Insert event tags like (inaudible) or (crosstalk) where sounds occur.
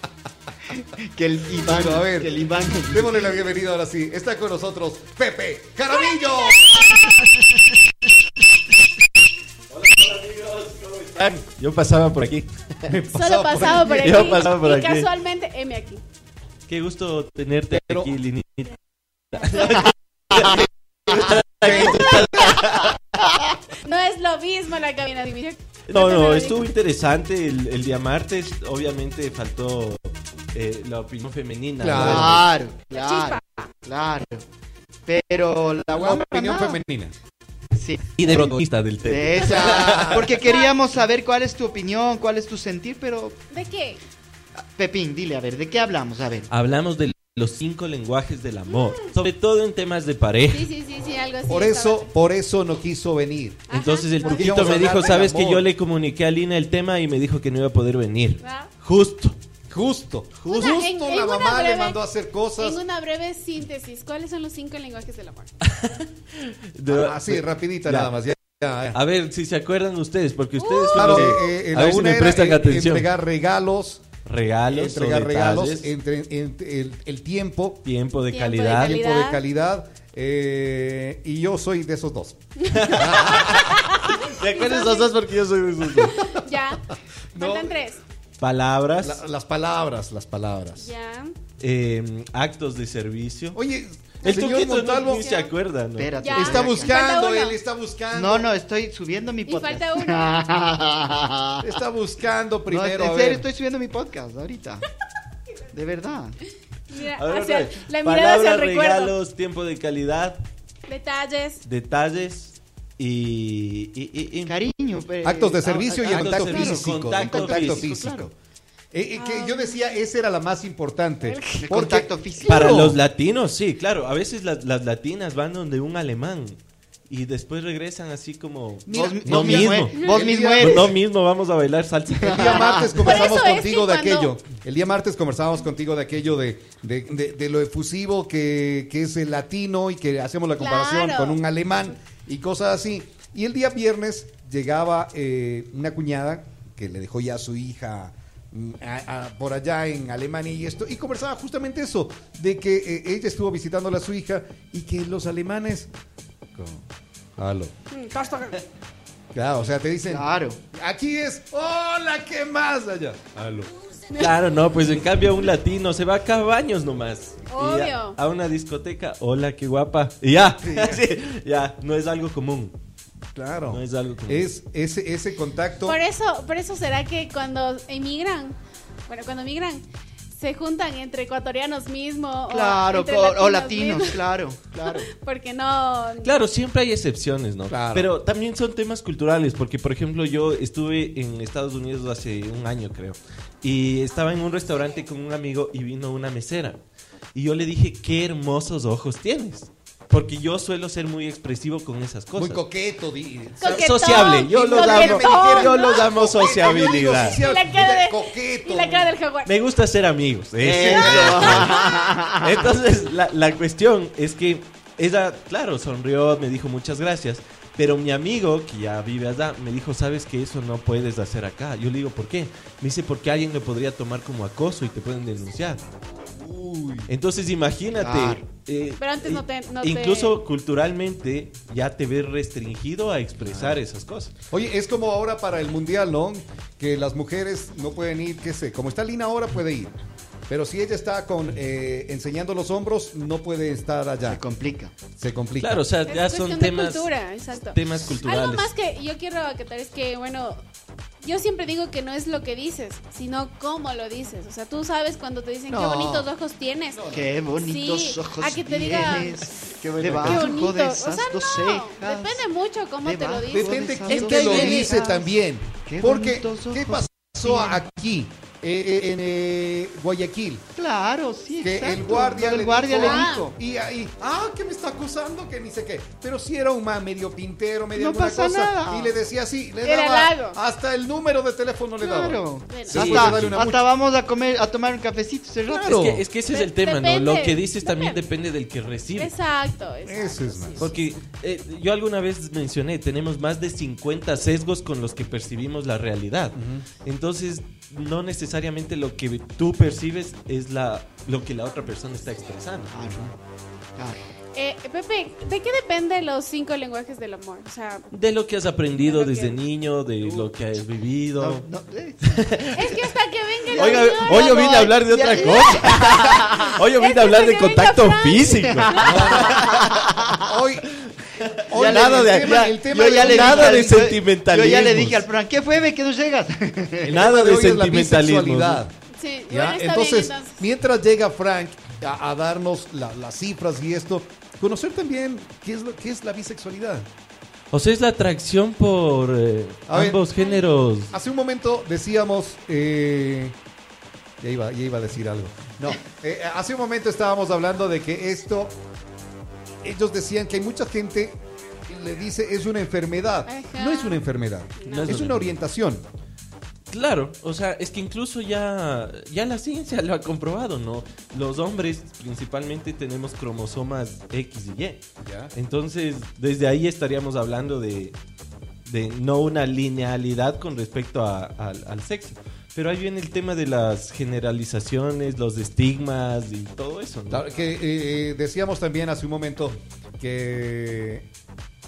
que el Iván, a ver. que el Iván. Démosle la bienvenida ahora sí. Está con nosotros Pepe Caramillo. Yo pasaba por aquí. Solo pasaba por aquí. pues. Yo pasaba por y aquí. casualmente, M aquí. Qué gusto tenerte Pero- aquí, Linita. No es lo mismo la cabina de mi- No, te no, lo estuvo digo. interesante el, el día martes. Obviamente faltó eh, la opinión femenina. Claro. Claro, Chispa. claro, claro. Pero la La guapa opinión nada. femenina. Sí, Y de protagonista del tema. de esa. (laughs) Porque queríamos saber cuál es tu opinión, cuál es tu sentir, pero ¿De qué? Pepín, dile, a ver, ¿de qué hablamos? A ver. Hablamos de los cinco lenguajes del amor. Sobre todo en temas de pareja. Sí, sí, sí, sí, algo así. Por estaba- eso, por eso no quiso venir. Ajá, Entonces el no. Porque truquito íbamos a me hablar dijo, del ¿sabes que amor. yo le comuniqué a Lina el tema y me dijo que no iba a poder venir? Ah. Justo. Justo. Una- Justo en- en la una mamá le breve- mandó a hacer cosas. En una breve síntesis, ¿cuáles son los cinco lenguajes del amor? De- Así, Ah, rapidita Ya. nada más. Ya, ya, ya. A ver si se acuerdan ustedes, porque ustedes son Claro, los que- eh, eh, a la ver si una me era prestan en- atención. entregar regalos, regalos, entregar o regalos, detalles, entre, entre- el, el tiempo, tiempo de Tiempo de calidad. calidad. tiempo de calidad, eh, y yo soy de esos dos. ¿Te acuerdas esos dos? Porque yo soy de esos dos. (laughs) Ya. No. Faltan tres. Palabras, La- las palabras, las palabras. Ya. eh, actos de servicio. Oye, el señor truquito no Montalvo ni se acuerda, ¿no? Espérate. está Ya. espérate. Falta buscando, uno. él está buscando. No, no, estoy subiendo mi Y podcast. falta (laughs) uno. Está buscando primero. en a serio, ver. estoy subiendo mi podcast ahorita. (laughs) De verdad. Mira, A ver, hacia- otra vez. la mirada hacia Palabras, el recuerdo. regalos, tiempo de calidad, Detalles. detalles y... y- y- y- Cariño. eh, Actos de ah, servicio y el ah, actos contacto de servicio, físico. el contacto contacto físico, físico. claro. Eh, eh, que yo decía, esa era la más importante. El porque- contacto físico. Para Claro. los latinos, sí, claro. A veces las, las latinas van donde un alemán y después regresan así como... Mira, vos, no vos mismo. mismo. eres- Vos El mismo día- eres. No mismo, vamos a (laughs) bailar El salsa. día martes conversamos Por eso es contigo de que cuando- aquello. El día martes conversábamos contigo de aquello de, de, de- de lo efusivo que, que es el latino y que hacemos la comparación Claro. con un alemán y cosas así. Y el día viernes llegaba eh, una cuñada que le dejó ya a su hija mm, a- a- por allá en Alemania y esto. Y conversaba justamente eso, de que eh, ella estuvo visitándole a su hija y que los alemanes... como, "Halo". Claro, o sea, te dicen... Claro. Aquí es, hola, ¿qué más allá? Aló. Claro, no, pues en cambio un latino se va a Cabaños nomás. Y Obvio. ya, a una discoteca, hola, qué guapa. Y ya, (laughs) sí, ya, no es algo común. Claro. No es algo común. Es ese, ese contacto. Por eso, por eso será que cuando emigran, bueno, cuando emigran, se juntan entre ecuatorianos mismo. o, Oh, Claro, entre por- o latinos latinos, mismo, claro, claro. Porque no. Claro, siempre hay excepciones, ¿no? Claro. Pero también son temas culturales, porque por ejemplo yo estuve en Estados Unidos hace un año creo, y estaba en un restaurante con un amigo y vino una mesera, y yo le dije, qué hermosos ojos tienes, porque yo suelo ser muy expresivo con esas cosas. muy coqueto. di- Coquetón, sociable, yo los amo, (laughs) coquetón, yo ¿no? los amo sociabilidad. Y la cara de- Coqueto. Y la cara del jaguar. Me gusta ser amigos. ¿eh? Entonces, la, la cuestión es que ella, claro, sonrió, me dijo muchas gracias. Pero mi amigo, que ya vive allá, me dijo, sabes que eso no puedes hacer acá. Yo le digo, ¿por qué? Me dice, porque alguien lo podría tomar como acoso y te pueden denunciar. Entonces, imagínate. Claro. eh, Pero antes no te- no te- incluso culturalmente ya te ves restringido a expresar esas cosas. Oye, es como ahora para el mundial, ¿no? Que las mujeres no pueden ir, qué sé. Como está Lina ahora, puede ir. Pero si ella está con eh, enseñando los hombros, no puede estar allá. Se complica. Se complica. Claro, o sea, Es ya cuestión son de temas, cultura, exacto. temas culturales. Algo más que yo quiero acotar es que, bueno, yo siempre digo que no es lo que dices, sino cómo lo dices. O sea, tú sabes cuando te dicen No. qué bonitos ojos tienes. Qué bonitos Sí, ojos a que te diga, tienes. Qué Qué debajo bonito. de O sea, esas no. dos cejas. Depende mucho cómo te lo Debajo dices. Depende Es quién que te lo hay dice veces- también. Qué Porque, bonitos ¿qué ojos pasó aquí? eh, eh, en eh, Guayaquil. Claro, sí, Que exacto. el guardia, Lo del le, guardia dijo, le Ah. dijo. Y ahí, ah, que me está acosando, que ni sé qué. Pero si era un man medio pintero, medio No alguna pasa cosa. nada. Y le decía así, le Era daba largo. hasta el número de teléfono le daba. Claro. Bueno. Sí, hasta dale una hasta mucha. vamos a comer, a tomar un cafecito ese rato. Claro. Es, que, es que ese es el Dep- tema, ¿no? Lo depende. que dices también depende Depende. del que recibe. Exacto, exacto, Eso es más. sí. Porque eh, yo alguna vez mencioné, tenemos más de 50 sesgos con los que percibimos la realidad. Entonces, no necesariamente lo que tú percibes es la, lo que la otra persona está expresando. Claro. Claro. Eh, Pepe, ¿de qué depende los cinco lenguajes del amor? O sea, De lo que has aprendido De lo desde que- niño, de lo que has vivido. No, no, eh, es que hasta que venga el Oiga, audiólogo. hoy yo vine a hablar de Ya- otra cosa. (laughs) hoy yo vine a Este Es hablar que de se venga contacto Frank. físico. (laughs) Hoy, hoy Ya nada el de- tema- ya- el tema yo ya de le hoy- nada dije de al- yo- sentimentalismos. Yo ya le dije al Fran, ¿qué fue, ve, que no llegas? (laughs) el Nada tema de hoy es la sentimentalismo. bisexualidad. Sí, ¿Ya? bueno, está entonces, bien, entonces. mientras llega Frank a, a darnos la- las cifras y esto, conocer también qué es, lo, qué es la bisexualidad. O sea, es la atracción por eh, A ver. ambos géneros. Hace un momento decíamos. eh, ya, iba, ya iba a decir algo. No, eh, hace un momento estábamos hablando de que esto. Ellos decían que hay mucha gente que le dice es una enfermedad. Ajá. No es una enfermedad. No. es, una orientación. Claro, o sea, es que incluso ya, ya la ciencia lo ha comprobado, ¿no? Los hombres principalmente tenemos cromosomas X y Y. Entonces, desde ahí estaríamos hablando de, de no una linealidad con respecto a- al- al sexo. Pero ahí viene el tema de las generalizaciones, los estigmas y todo eso, ¿no? Claro, que eh, eh, decíamos también hace un momento que.